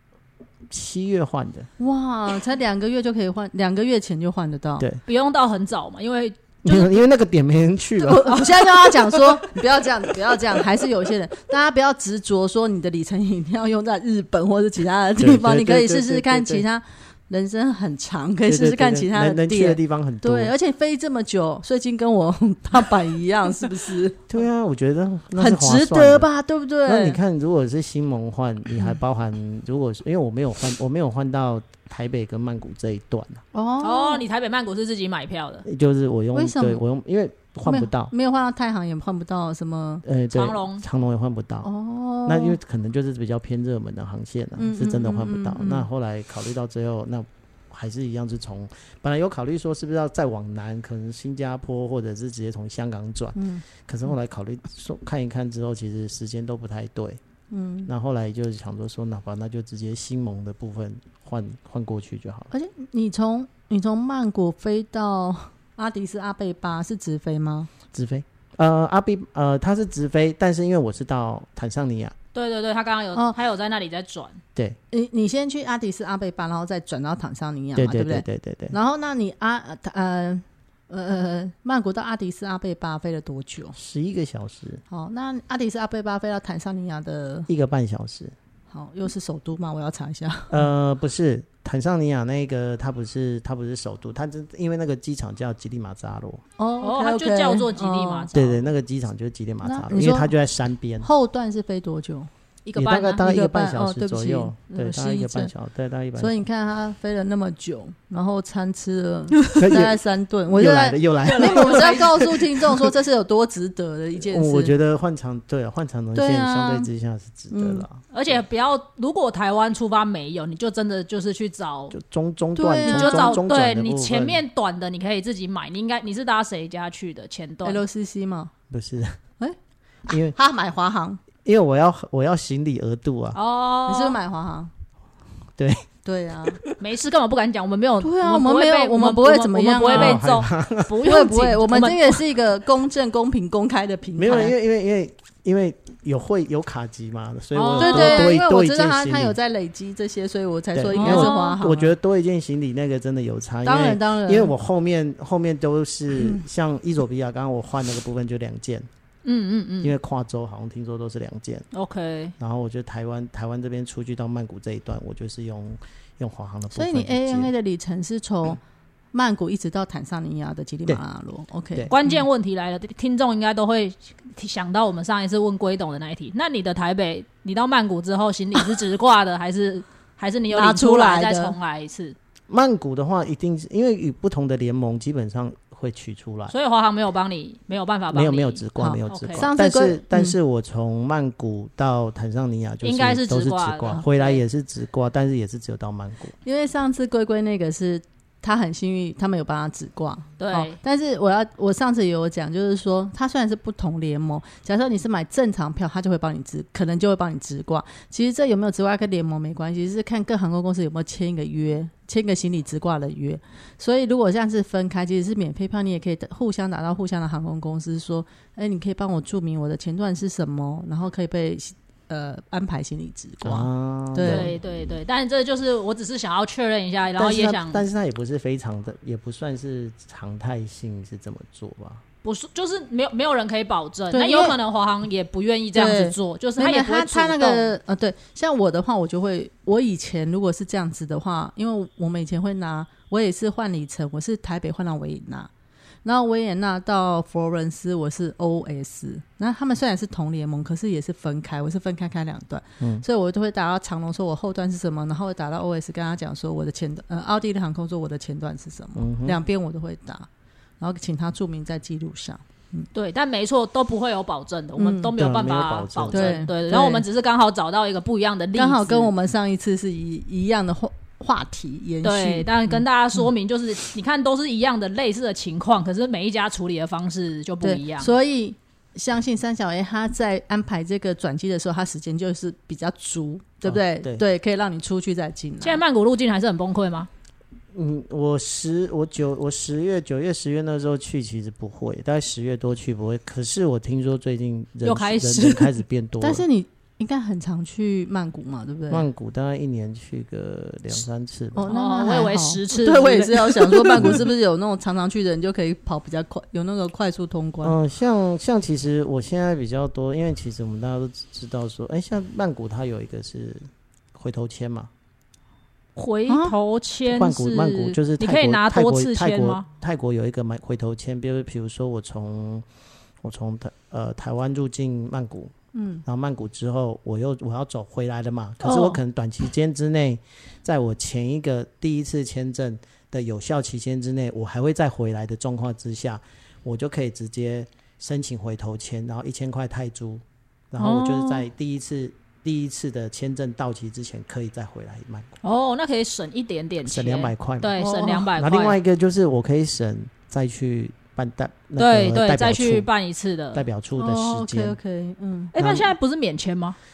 七月换的，哇，才两个月就可以 换，两个月前就换得到。对不用到很早嘛，因为就因是为因为那个点没人去啊我了。哦我现在就要讲 说，不要这样，不要这样，还是有一些人，大家不要执着说你的里程一定要用在日本或者其他的地方，对对你可以对试对试对看对其他。人生很长，可对以对试试对看对其他能能去的店。地方很多。对，而且飞这么久，税金跟我大阪一样，是不是？对啊，我觉得 那是很划值算的得？吧？对不对？那你看，如果是新盟换，你还 包含，如果是因为我没有换，我没有换到台北跟曼谷这一段啊，哦哦，你台北曼谷是自己买票的，就是我用为什么对我用，因为换不到，没有换到太行，也换不到什么呃，对长隆长龙也换不到。哦。那因为可能就是比较偏热门的航线啊，嗯是真的换不到。嗯嗯嗯嗯那后来考虑到最后，那还是一样是从本来有考虑说是不是要再往南，可能新加坡或者是直接从香港转，嗯可是后来考虑说看一看之后，其实时间都不太对。嗯，那后来就是想着说，那吧，那就直接新盟的部分换换过去就好了。而且你从你从曼谷飞到 阿迪斯阿贝巴是直飞吗？直飞，呃，阿比，呃，他是直飞，但是因为我是到坦桑尼亚，对对对，他刚刚有、哦他有在那里在转，对，你你先去阿迪斯阿贝巴，然后再转到坦桑尼亚嘛，对啊不对对对对，然后那你阿呃呃呃曼谷到阿迪斯阿贝巴飞了多久？十一个小时，好，那阿迪斯阿贝巴飞到坦桑尼亚的，一个半小时。好，又是首都吗？我要查一下。呃，不是，坦桑尼亚那个它不是它不是首都，它这因为那个机场叫吉利马扎罗，哦，哦他就叫做吉利嘛。马哦扎对对，那个机场就是吉利马扎那罗，你因为说它就在山边，后段是飞多久？一个也大半、概大啊，概一一个个半半小哦对时不左起右，对，呃大概失忆一个半症小时，对，大概一半小所时。以你看他飞了那么久，然后餐吃了可大以概三顿，我就又来在了，又来 了。没有，我是要告诉听众说这是有多值得的一件事。我觉得换长对换长龙对线啊相对之下是值得嗯了，而且不要，如果台湾出发没有，你就真的就是去找，就中中对段啊你从就中找嗯中对转的你部前分面短的你可以自己买，你应该你是搭谁家去的前段？ LCC 嘛，不是，哎因为他买华航，因为我要我要行李额度啊，哦，你是不是买华航？对对啊，没事，根本不敢讲，我们没有，对啊我们不我们没有会被我们不我会们怎么样啊我们不会被哦揍，不不会用不会，紧我们这们个是一个公正、公平、公开的平台。没有，因为因为因为因为有会有卡级嘛，所以我哦对多多对，一因为多我一知道件他行他有李。在累积这些，所以我才对说应因该为是我华航啊。啊我觉得多一件行李那个真的有差，因当然为当然，嗯因为我后面后面都是像伊索比亚，刚刚我换那个部分就两件，嗯嗯因为跨州好像听说都是两件，嗯，OK，然后我觉得台湾台湾这边出去到曼谷这一段，我就是用用华航的部所分以去你接。 ANA 的里程是从曼谷一直到坦桑尼亚的吉利对马拉罗。OK，对关键问题来了，听众应该都会想到我们上一次问龟董的那一题。那你的台北，你到曼谷之后，行李是直挂的，还是还是你有领拿出来来再的重来一次？曼谷的话，一定是因为与不同的联盟基本上会取出来，所以华航没有帮你，没有办法帮没你，有没有直挂，好没有直 OK 挂。上次但归是但嗯是我从曼谷到坦桑尼亚就应该是是都直挂直的挂，嗯回来对也是直挂，但是也是只有到曼谷。因为上次龟龟那个是他很幸运，他们有帮他止挂。好对，但是我要我上次也有讲，就是说它虽然是不同联盟，假设你是买正常票，它就会帮你直，可能就会帮你直挂。其实这有没有直挂跟联盟没关系，是看各航空公司有没有签一个约，签一个行李直挂的约。所以如果像是分开，其实是免费票，你也可以互相打到互相的航空公司说，哎，你可以帮我注明我的前段是什么，然后可以被呃安排行李直挂。啊，对对对对，但这就是我只是想要确认一下，然后但是也它想但是它也不是非常的，也不算是常态性是这么做吧？不是就是没有没有人可以保证，对那因有为可能华航也不愿意这样子做，就是没也有不会他主动他那个呃，对，像我的话，我就会，我以前如果是这样子的话，因为我们以前会拿，我也是换里程，我是台北换到维也纳，然后维也纳到佛罗伦斯，我是 OS，那他们虽然是同联盟，可是也是分开，我是分开开两段，嗯所以我就会打到长龙说我后段是什么，然后我打到 OS 跟他讲说我的前段，呃，奥地利航空说我的前段是什么，嗯哼，两边我都会打，然后请他注明在记录上。对，但没错都不会有保证的，我们嗯都没有对办没有法保证证。对，对对然后我们只是刚好找到一个不一样的例子，刚好跟我们上一次是一一样的话话题延续。对，但跟大家说明就是，你看都是一样的类似的情况，可是每一家处理的方式就不嗯对一样。所以相信三小 A 他在安排这个转机的时候，他时间就是比较足，对不对？哦对可以让你出去再进现在来。曼谷路径还是很崩溃啊吗？嗯，我十我九我十月九月十月那时候去其实不会，大概十月多去不会。可是我听说最近人又开始人人开始变多 了，但是你应该很常去曼谷嘛，对不对？曼谷大概一年去个两三次吧。哦，那哦我那以还为好十次对我也之是要想说曼谷是不是有那种常常去的人就可以跑比较快，有那个快速通关。嗯，像像其实我现在比较多，因为其实我们大家都知道说，哎，像曼谷它有一个是回头签嘛，回啊头签曼谷是曼谷就是你泰可以国拿泰多国次泰签国吗？泰国有一个买回头签，比如比如说我从我从台呃台湾入境曼谷，嗯，然后曼谷之后，我又我要走回来了嘛，可是我哦可能短期间之内，在我前一个第一次签证的有效期间之内，我还会再回来的状况之下，我就可以直接申请回头签，然后一千块泰铢，然后我哦就是在第一次、第一次的签证到期之前，可以再回来曼谷，哦，那可以省一点点省钱，两百块嘛。对，哦省两百然后块。另外一个就是我可以省再去办代那对个代对，表再去处办一次的。代表处的哦时间。 ，OK OK，嗯，哎，那那现在不是免签吗？